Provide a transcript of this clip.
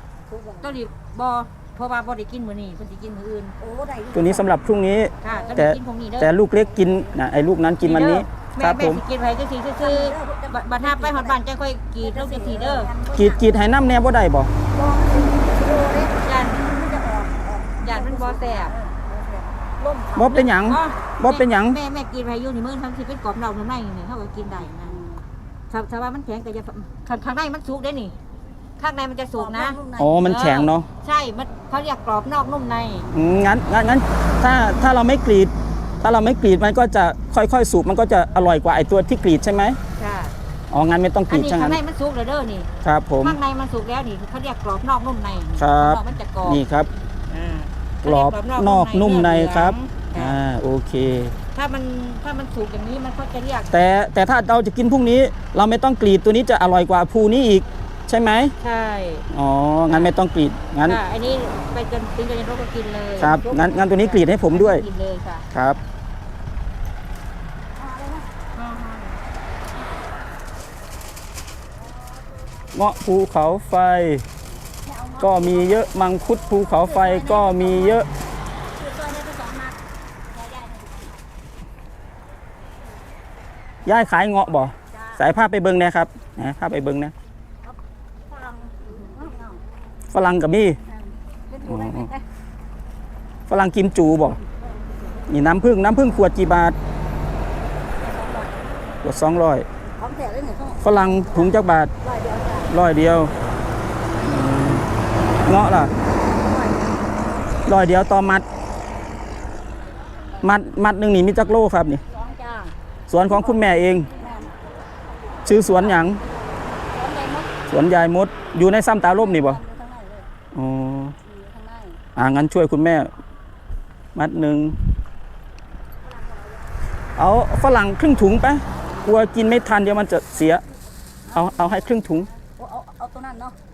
ต้นนี้บ่เพ ราะว่าบ่ได้กินมื้อนี้เพิ่นสิกินมื้ออื่นโอ้ได้ตัวนี้สำหรับพรุ่งนี้ ค่ะต้นแต่นี้กินพวกนี้เด้อแต่ลูกเล็กกินนะไอ้ลูกนั้นกินวันนี้แม่ครับแม่ผมสิกินไว้จังซี่ซื่อๆบัดบัดหน้าไปฮอดบ้านจังค่อยกรีดลงจังซี่เด้อกรีดกรีดให้น้ำแน่บ่ได้บ่ย่านย่านมันบ่แซ่บบ่เป็นหยังบ่เป็นหยังแม่แม่กินไปอยู่นี่มื้อทั้งสิเป็นกรอบนอกนุ่มในนี่เขาก็กินได้นะถ้าถ้าว่ามันแข็งก็จะข้างข้างในมันสุกได้นี่ ข้างในมันจะสุกนะ อ๋อมันแข็งเนาะ ใช่ มัน เขาเรียกกรอบนอกนุ่มใน อืมงั้นงั้นงั้นถ้าถ้าเราไม่กรีด ถ้าเราไม่กรีดมันก็จะค่อยๆสุกมันก็จะอร่อยกว่าไอ้ตัวที่กรีดใช่ไหมค่ะ อ๋องั้นไม่ต้องกอันรีดนี้ช่างข้างนั้นในมันสุกแล้วเด้อนี่ ครับผม ข้างในมันสุกแล้วนี่เขาเรียกกรอบนอกนุ่มในครับ ข้างนอกมันจะกรอบนี่ครับอ่ากรอบนอกนุ่มในครับอ่าอ่าโอเค ถ้ามันถ้ามันสุกอย่างนี้มันก็จะเรียกแต่แต่ถ้าเราจะกินพรุ่งนี้ เราไม่ต้องกรีดตัวนี้จะอร่อยกว่าภูนี้อีก ใช่ไหมใช่อ๋องั้นไม่ต้องกรีดงั้นค่ะอันนี้ไปจนถึงจะในรถก็กินเลยครับงั้นงั้นตัวนี้กรีดให้ผมด้วยกินเลยค่ะครับเงาะภูเขาไฟเอาเงาะก็มีเยอะมังคุดภูเขาไฟก็มีเยอะคือตัวนี้ก็สองมัดใหญ่ย้ายขายเงาะบ่ๆจ้าสายภาพไปเบิงนะครับนะภาพไปเบิงนะฝรั่งเงา ฝรั่งกับมี่ๆเป็นผู้ได้ไหมฝรั่งกิมจูบ่นี่น้ำผึ้งน้ำผึ้งขวดกี่บาทขวดสองร้อยของแถวเลยเนี่ยเขาฝรั่งถุงจักบาทร้อยเดียวจ้าร้อยเดียวอืมเงาะล่ะร้อยร้อยเดียวต่อมัด มัดมัดหนึ่งนี่มีจักโลครับนี่สองจ้าสวนของคุณแม่เองแม่นชื่อสวนหยังสองใหญ่มดสวนยายมดอยู่ในซ้ำตาล่มนี่บ่ อยู่ข้างในเลยอ๋ออยู่ข้างในอ่างั้นช่วยคุณแม่ มัดหนึ่งเอาฝรั่งครึ่งถุงไปกลัวกินไม่ทันเดี๋ยวมันจะเสีย เอาเอาให้ครึ่งถุงโอ้เอาเอาตัวนั้นเนาะ